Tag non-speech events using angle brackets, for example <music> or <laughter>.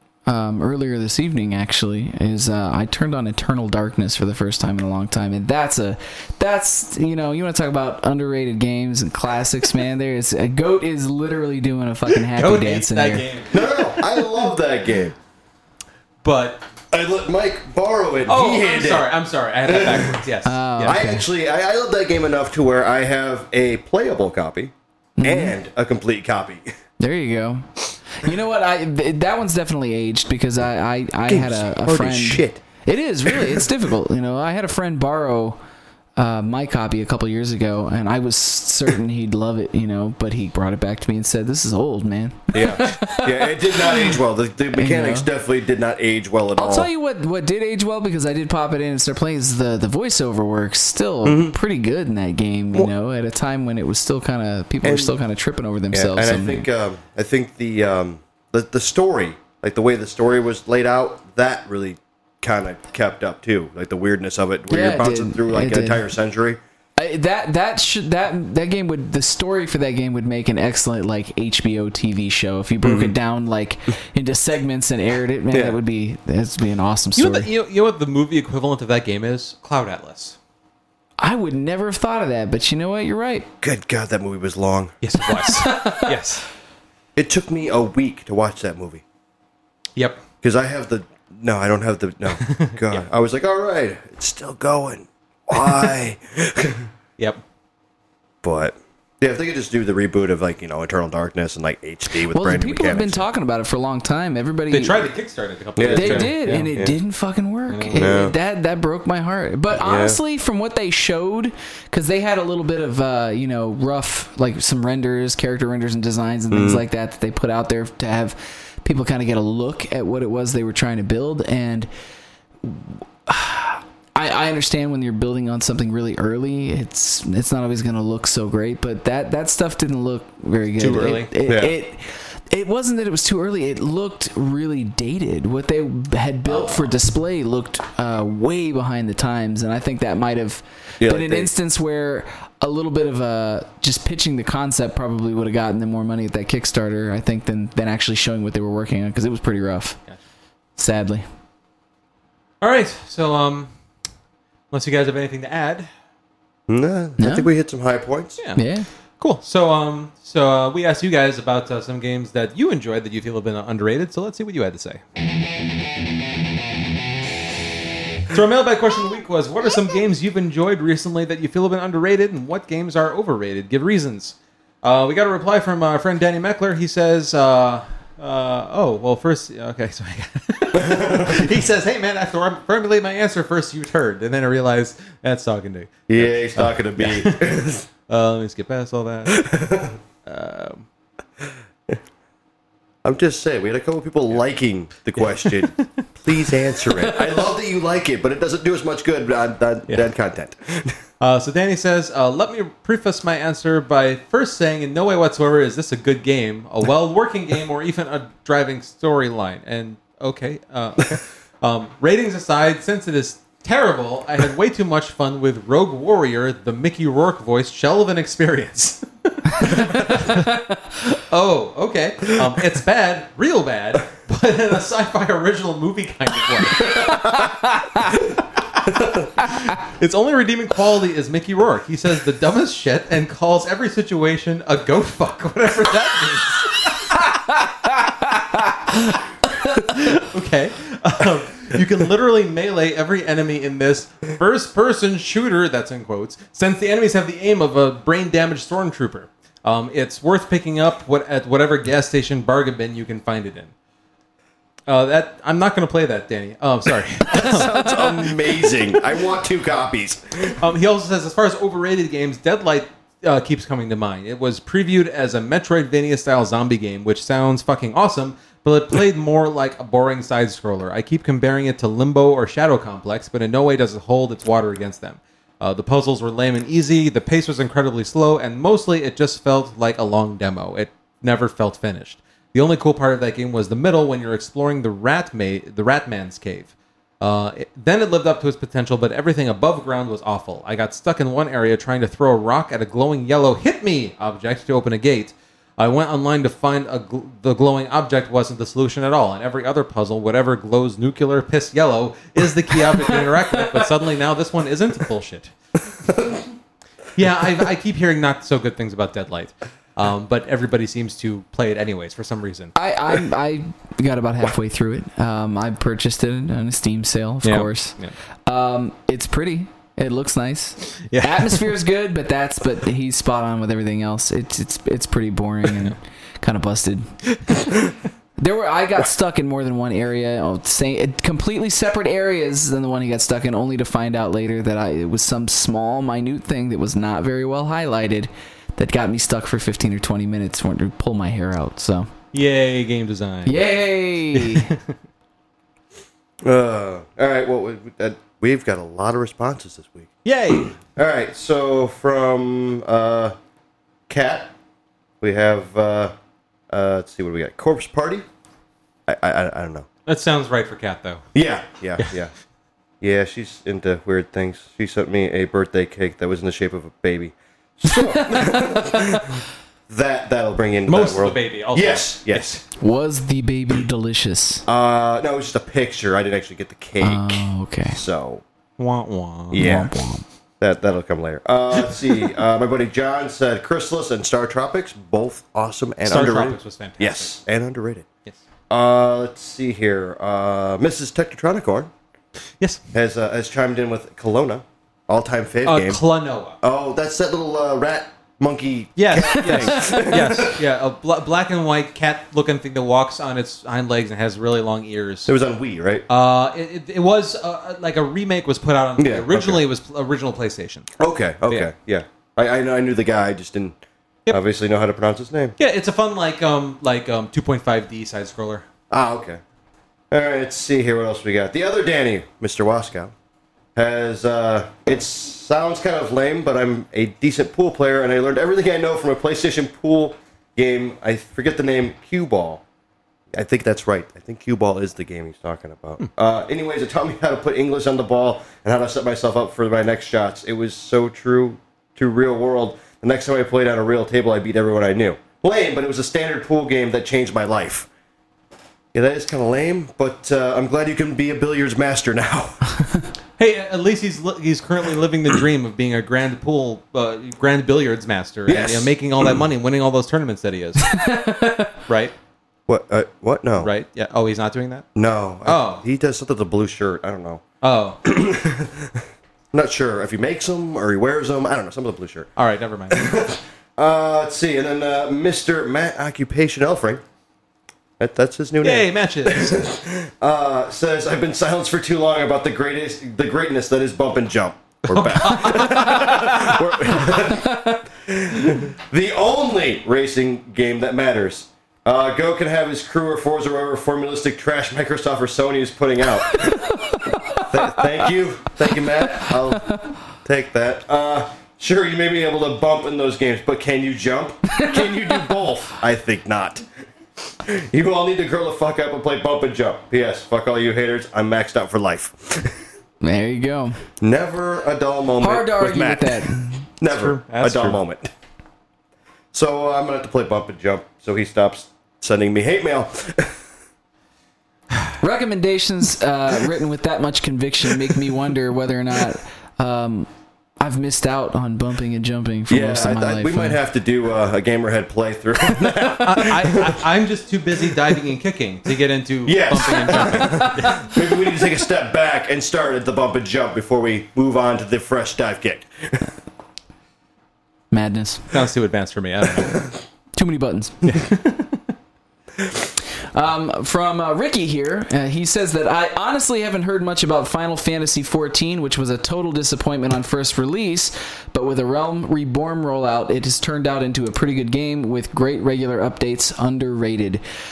um, earlier this evening? Actually, is uh, I turned on Eternal Darkness for the first time in a long time, and that's a that's you know you want to talk about underrated games and classics, man. There is a goat is literally doing a fucking happy Go dance in that there. game. No, no, no. I love that game. But I let Mike borrow it. oh, he I'm sorry. it. I'm sorry. I had that backwards. Yes. <laughs> Oh, yes. I actually I, I love that game enough to where I have a playable copy Mm-hmm. and a complete copy. There you go. You know what? I th- that one's definitely aged because I I, I had a, a friend. shit. It is really. It's <laughs> difficult. You know, I had a friend borrow uh, my copy a couple years ago, and I was certain he'd love it. You know, but he brought it back to me and said, "This is old, man." Yeah, yeah. It did not age well. The, the <laughs> mechanics know. definitely did not age well at all. I'll tell you what. What did age well because I did pop it in and start playing. Is the the voiceover work still pretty good in that game? You Mm-hmm. Well- know, at a time when it was still kind of people were still kind of tripping over Yeah, themselves. and I think um, I think the um, the the story, like the way the story was laid out, that really kind of kept up too. Like the weirdness of it, where Yeah, you're bouncing through like It an did. entire century. I, that that should that that game would the story for that game would make an excellent like HBO TV show if you broke it down like into segments and aired it. Man, Mm-hmm. Yeah. that would be that'd be an awesome You know, story. the, you, know, you know what the movie equivalent of that game is? Cloud Atlas. I would never have thought of that, but you know what? You're right. Good God, that movie was long. Yes, it was. <laughs> yes. It took me a week to watch that movie Yep. because I have the no, I don't have the no. <laughs> God, I was like, all right, it's still going. Why? <laughs> Yep. but yeah, if they could just do the reboot of like you know Eternal Darkness and like HD with Well, brand new people have been talking about it for a long time. Everybody They tried to kickstart it a couple Yeah, years They ago. did, Yeah. and it yeah. didn't fucking work. It- Yeah. that that broke my heart. But honestly, from what they showed, because they had a little bit of uh, you know rough like some renders, character renders, and designs and Mm-hmm. things like that that they put out there to have people kind of get a look at what it was they were trying to build. And I, I understand when you're building on something really early, it's it's not always going to look so great. But that that stuff didn't look very good. Too It- early? It, Yeah. it, it wasn't that it was too early. It looked really dated. What they had built for display looked uh, way behind the times, and I think that might have Yeah, been like an they- instance where a little bit of a just pitching the concept probably would have gotten them more money at that Kickstarter. I think than than actually showing what they were working on because it was pretty rough. Gotcha. Sadly. All right. So, um, unless you guys have anything to add, Nah, I No? think we hit some high points. yeah. Yeah. Cool. So, um, so uh, we asked you guys about uh, some games that you enjoyed that you feel have been underrated. So let's see what you had to say. So our mailbag question of the week was: What are some games you've enjoyed recently that you feel have been underrated, and what games are overrated? Give reasons. Uh, we got a reply from our friend Danny Meckler. He says, uh, uh, "Oh, well, first, okay." <laughs> So he says, "Hey, man, I have to formulate my answer first. You turd," and then I realized that's talking to. you. Yeah, he's talking to me. <laughs> Uh, let me skip past all that. <laughs> um, I'm just saying, we had a couple people liking the question. <laughs> Please answer it. I love that you like it, but it doesn't do as much good on, on Yeah. that content. Uh, so Danny says, uh, "Let me preface my answer by first saying, in no way whatsoever is this a good game, a <laughs> well-working game, or even a driving storyline." And okay, uh, okay. Um, ratings aside, since it is terrible, I had way too much fun with Rogue Warrior, the Mickey Rourke voice shell of an experience. <laughs> oh, okay. Um, it's bad, real bad, but in a sci-fi original movie kind of way. <laughs> Its only redeeming quality is Mickey Rourke. He says the dumbest shit and calls every situation a go fuck, <laughs> whatever that means. okay. Um, you can literally melee every enemy in this first person shooter, that's in quotes, since the enemies have the aim of a brain damaged stormtrooper. Um, it's worth picking up what, at whatever gas station bargain bin you can find it in. Uh, that I'm not going to play that, Danny. Oh, sorry. <laughs> Sounds amazing. I want two copies. Um, he also says, as far as overrated games, Deadlight uh, keeps coming to mind. It was previewed as a Metroidvania style zombie game, which sounds fucking awesome, but it played more like a boring side scroller. I keep comparing it to Limbo or Shadow Complex, but in no way does it hold its water against them. Uh, the puzzles were lame and easy, the pace was incredibly slow, and mostly it just felt like a long demo. It never felt finished. The only cool part of that game was the middle when you're exploring the rat ma- the Ratman's cave. Uh, it- then it lived up to its potential, but everything above ground was awful. I got stuck in one area trying to throw a rock at a glowing yellow "hit me" object to open a gate. I went online to find a gl- the glowing object wasn't the solution at all. And every other puzzle, whatever glows nuclear piss yellow, is the key object to interact with. But suddenly now this one isn't bullshit. yeah, I, I keep hearing not so good things about Deadlight, um, but everybody seems to play it anyways for some reason. I, I I got about halfway through it. Um, I purchased it on a Steam sale, of Yeah. course. Yeah. Um, it's pretty. It looks nice. Yeah. Atmosphere is good, but that's but he's spot on with everything else. It's it's it's pretty boring and kind of busted. There were I got stuck in more than one area, oh, same, completely separate areas than the one he got stuck in, only to find out later that I it was some small, minute thing that was not very well highlighted that got me stuck for 15 or 20 minutes, wanted to pull my hair out. So, Yay, game design. yay! <laughs> Uh, all right. Well, we, that, we've got a lot of responses this week. Yay! All right. So from uh, Cat, we have. Uh, uh, let's see what do we got. Corpse Party. I, I I don't know. That sounds right for Cat, though. Yeah, yeah, yeah. Yeah, she's into weird things. She sent me a birthday cake that was in the shape of a baby. So <laughs> that that'll bring in Most that of the baby. Also. Yes, yes. Was the baby delicious? Uh, no, it was just a picture. I didn't actually get the cake. Oh, okay. so Wah, wah. yeah, that that'll come later. Uh, let's see. Uh, my buddy John said Chrysalis and Star Tropics both awesome and Star underrated. Tropics was fantastic. Yes, and underrated. Yes. Uh, let's see here. Uh, Mrs. Technotronicorn Yes. has uh, has chimed in with Klonoa, all time fave Uh, game. Klonoa. oh, that's that little uh, rat monkey. Yes, yes, <laughs> yes, yeah. A bla- black and white cat-looking thing that walks on its hind legs and has really long ears. It was on Wii, right? Uh, it, it, it was uh, like a remake was put out on. Yeah, originally, okay. it was original PlayStation. okay, okay, yeah. I I, know, I knew the guy. I just didn't Yep. obviously know how to pronounce his name. Yeah, it's a fun like um like um 2.5D side scroller. Ah, okay. All right, let's see here what else we got. The other Danny, Mr. Waskow, has uh it sounds kind of lame, but I'm a decent pool player and I learned everything I know from a PlayStation pool game. I forget the name, Cue Ball. I think that's right. I think cue ball is the game he's talking about. Uh, anyways, it taught me how to put English on the ball and how to set myself up for my next shots. It was so true to real world. The next time I played on a real table, I beat everyone I knew. Lame, but it was a standard pool game that changed my life. Yeah, that is kind of lame, but uh, I'm glad you can be a billiards master now. <laughs> <laughs> Hey, at least he's li- he's currently living the dream of being a grand pool, uh, grand billiards master, and Yes. you know, making all that money, and winning all those tournaments that he is. <laughs> right, what? Uh, what? No. right. Yeah. Oh, he's not doing that. No. I- Oh. he does something with a blue shirt. I don't know. Oh, I'm <laughs> not sure if he makes them or he wears them. I don't know. Some of the blue shirt. all right. Never mind. <laughs> Uh, let's see. And then uh, Mr. Matt Occupation Elfring. That, that's his new Yay, name. matches. <laughs> Uh, says I've been silenced for too long about the greatest, the greatness that is bump and jump. We're back. <laughs> <laughs> We're- the only racing game that matters. Uh, Go can have his crew or Forza or whatever formulistic trash Microsoft or Sony is putting out. Th- thank you. Thank you, Matt. I'll take that. Uh, sure, you may be able to bump in those games, but can you jump? Can you do both? I think not. <laughs> You all need to grow the fuck up and play bump and jump. P.S. Fuck all you haters. I'm maxed out for life. <laughs> There you go. Never a dull moment. Hard to with argue Matt. with that. <laughs> Never true. That's a dull true. moment. So uh, I'm gonna have to play bump and jump so he stops sending me hate mail. Recommendations uh, written with that much conviction make me wonder whether or not um, I've missed out on bumping and jumping for yeah, most of my I- I- life. we might have to do uh, a gamerhead playthrough. <laughs> I, I, I'm just too busy diving and kicking to get into Yes. bumping and jumping. <laughs> Maybe we need to take a step back and start at the bump and jump before we move on to the fresh dive kick. Madness. Sounds too advanced for me. I don't know. <laughs> Too many buttons. Um, from uh, Ricky here, uh, he says that I honestly haven't heard much about Final Fantasy XIV, which was a total disappointment on first release, but with a Realm Reborn rollout, it has turned out into a pretty good game with great regular updates. Underrated.